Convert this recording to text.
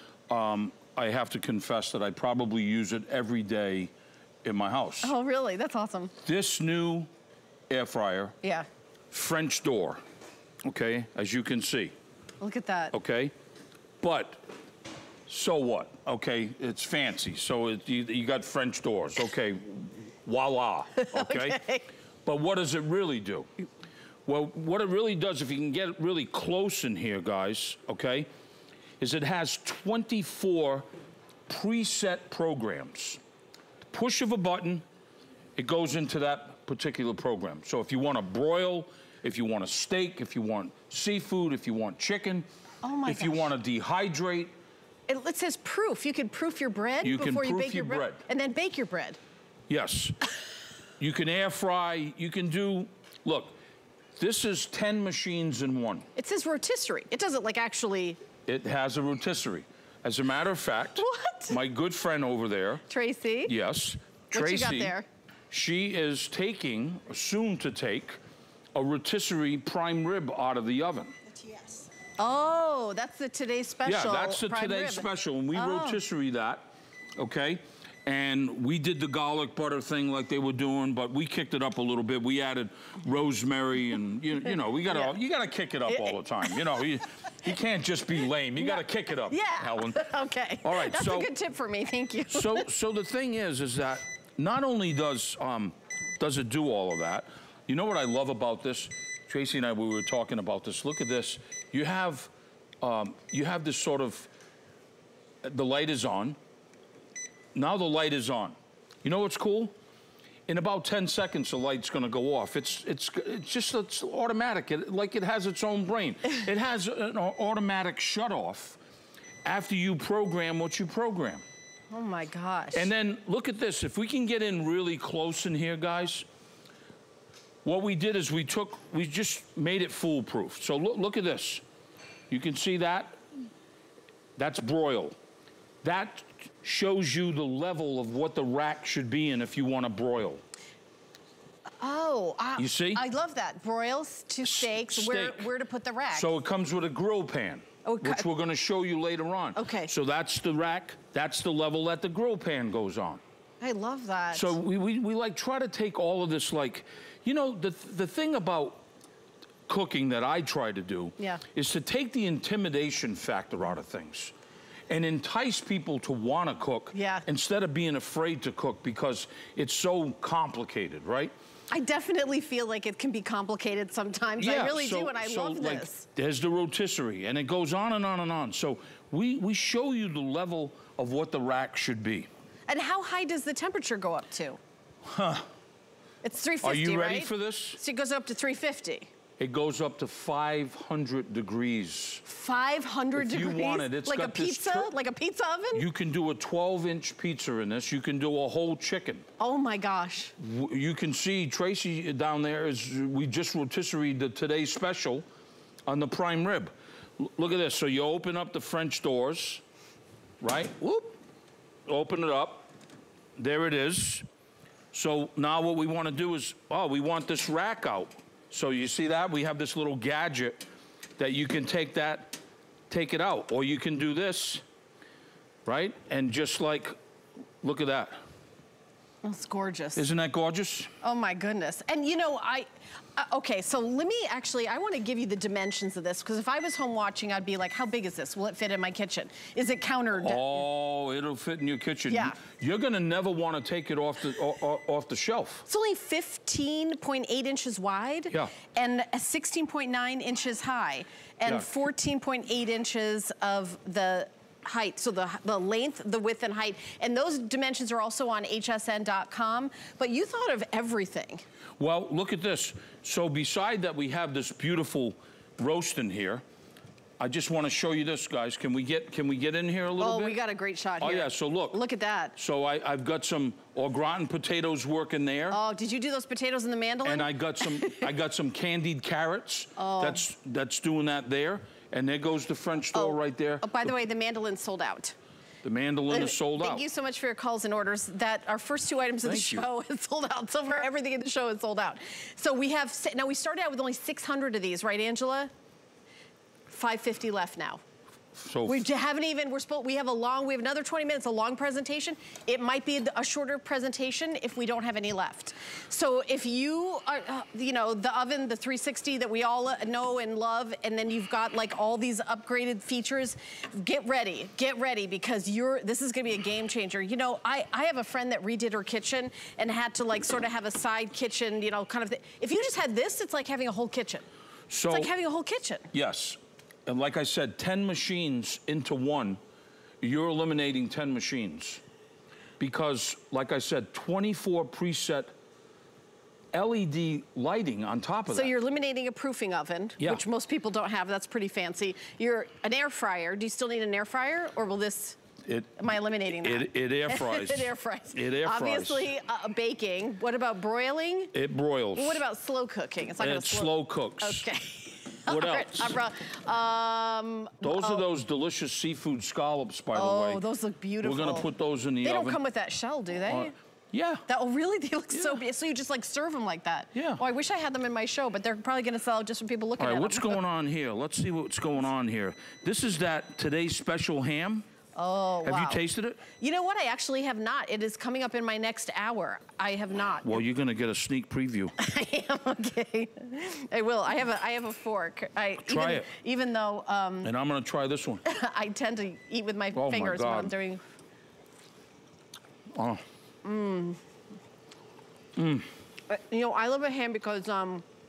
-hmm. um, I have to confess that I probably use it every day in my house. Oh, really? That's awesome. This new air fryer. Yeah. French door, okay, as you can see. Look at that. Okay, but so what? Okay, it's fancy. So it, you, you, got French doors. Okay, voila, okay? okay? But what does it really do? Well, what it really does, if you can get really close in here, guys, okay, is it has 24 preset programs. Push of a button, it goes into that particular program. So if you want to broil, if you want a steak, if you want seafood, if you want chicken, oh if gosh. you want to dehydrate. It, it, says proof. You can proof your bread you before you bake your, your bread. bread. And then bake your bread. Yes. you can air fry, you can do, look, this is 10 machines in one. It says rotisserie. It doesn't like actually. It has a rotisserie. As a matter of fact, what? my good friend over there. Tracy. Yes. What Tracy. you got there? She is taking, soon to take, a rotisserie prime rib out of the oven. Yes. Oh, that's the today's special. Yeah, that's the today's special. And we oh. rotisserie that, okay? And we did the garlic butter thing like they were doing, but we kicked it up a little bit. We added rosemary and you, you know we gotta yeah. you gotta kick it up all the time. You know you, you can't just be lame. You gotta kick it up, yeah. Helen. okay. All right. That's so, a good tip for me. Thank you. so so the thing is is that not only does um, does it do all of that, you know what I love about this? Tracy and I we were talking about this. Look at this. You have um, you have this sort of the light is on now the light is on. You know what's cool? In about 10 seconds, the light's gonna go off. It's, it's, it's just it's automatic, it, like it has its own brain. it has an automatic shut off after you program what you program. Oh my gosh. And then look at this. If we can get in really close in here, guys, what we did is we took, we just made it foolproof. So look, look at this. You can see that? That's broil. That shows you the level of what the rack should be in if you want to broil. Oh, uh, you see? I love that. Broils, to steaks, Steak. where, where to put the rack. So it comes with a grill pan, oh, which we're gonna show you later on. Okay. So that's the rack, that's the level that the grill pan goes on. I love that. So we, we, we like try to take all of this like, you know, the, the thing about cooking that I try to do yeah. is to take the intimidation factor out of things and entice people to want to cook yeah. instead of being afraid to cook because it's so complicated, right? I definitely feel like it can be complicated sometimes. Yeah, I really so, do, and I so love like, this. There's the rotisserie, and it goes on and on and on. So we, we show you the level of what the rack should be. And how high does the temperature go up to? Huh. It's 350, Are you ready right? for this? So it goes up to 350. It goes up to 500 degrees. 500 if degrees? you want it, it's like a pizza? Like a pizza oven? You can do a 12-inch pizza in this. You can do a whole chicken. Oh my gosh. You can see Tracy down there is we just rotisserie the today's special on the prime rib. L look at this. So you open up the French doors, right? Whoop. Open it up. There it is. So now what we want to do is, oh, we want this rack out. So you see that? We have this little gadget that you can take that, take it out. Or you can do this, right? And just like, look at that. That's gorgeous. Isn't that gorgeous? Oh my goodness. And you know, I, uh, okay, so let me actually, I want to give you the dimensions of this because if I was home watching, I'd be like, how big is this? Will it fit in my kitchen? Is it countered? Oh, it'll fit in your kitchen. Yeah. You're going to never want to take it off the, off the shelf. It's only 15.8 inches wide. Yeah. And 16.9 inches high. And 14.8 inches of the height. So the, the length, the width, and height. And those dimensions are also on hsn.com. But you thought of everything. Well, look at this. So beside that, we have this beautiful roast in here. I just want to show you this, guys. Can we get can we get in here a little oh, bit? Oh, we got a great shot oh, here. oh, yeah, so look. Look at that. So I, I've got some au gratin potatoes working there. Oh, did you do those potatoes in the mandolin? And I got some I got some candied carrots. Oh. That's that's doing that there. And there goes the French door oh. right there. Oh, by the, the way, the mandolin sold out. The mandolin is sold Thank out. Thank you so much for your calls and orders. That our first two items of the show is sold out. So far, everything in the show is sold out. So we have now we started out with only 600 of these, right, Angela? 550 left now. So we haven't even, we're supposed, we have a long, we have another 20 minutes, a long presentation. It might be a shorter presentation if we don't have any left. So if you are, uh, you know, the oven, the 360 that we all know and love, and then you've got like all these upgraded features, get ready, get ready because you're, this is gonna be a game changer. You know, I, I have a friend that redid her kitchen and had to like sort of have a side kitchen, you know, kind of, if you just had this, it's like having a whole kitchen. So, it's like having a whole kitchen. Yes, and like I said, 10 machines into one, you're eliminating 10 machines. Because, like I said, 24 preset LED lighting on top of so that. So you're eliminating a proofing oven, yeah. which most people don't have. That's pretty fancy. You're an air fryer. Do you still need an air fryer, or will this? It, Am I eliminating that? It, it air fries. it air fries. It air fries. Obviously, uh, baking. What about broiling? It broils. What about slow cooking? It's not it slow, slow cooks. Okay. What else? Um, those oh. are those delicious seafood scallops, by oh, the way. Oh, those look beautiful. We're gonna put those in the they oven. They don't come with that shell, do they? Uh, yeah. That oh really? They look yeah. so big. So you just like serve them like that? Yeah. Oh, I wish I had them in my show, but they're probably going to sell just for people looking at it. All right, what's going on here? Let's see what's going on here. This is that today's special ham. Oh, Have wow. you tasted it? You know what? I actually have not. It is coming up in my next hour. I have not. Well, you're going to get a sneak preview. I am okay. I will. I have a I have a fork. I try even, it. Even though. Um, and I'm going to try this one. I tend to eat with my oh fingers my when I'm doing. Oh. Mmm. Mmm. You know, I love a ham because um,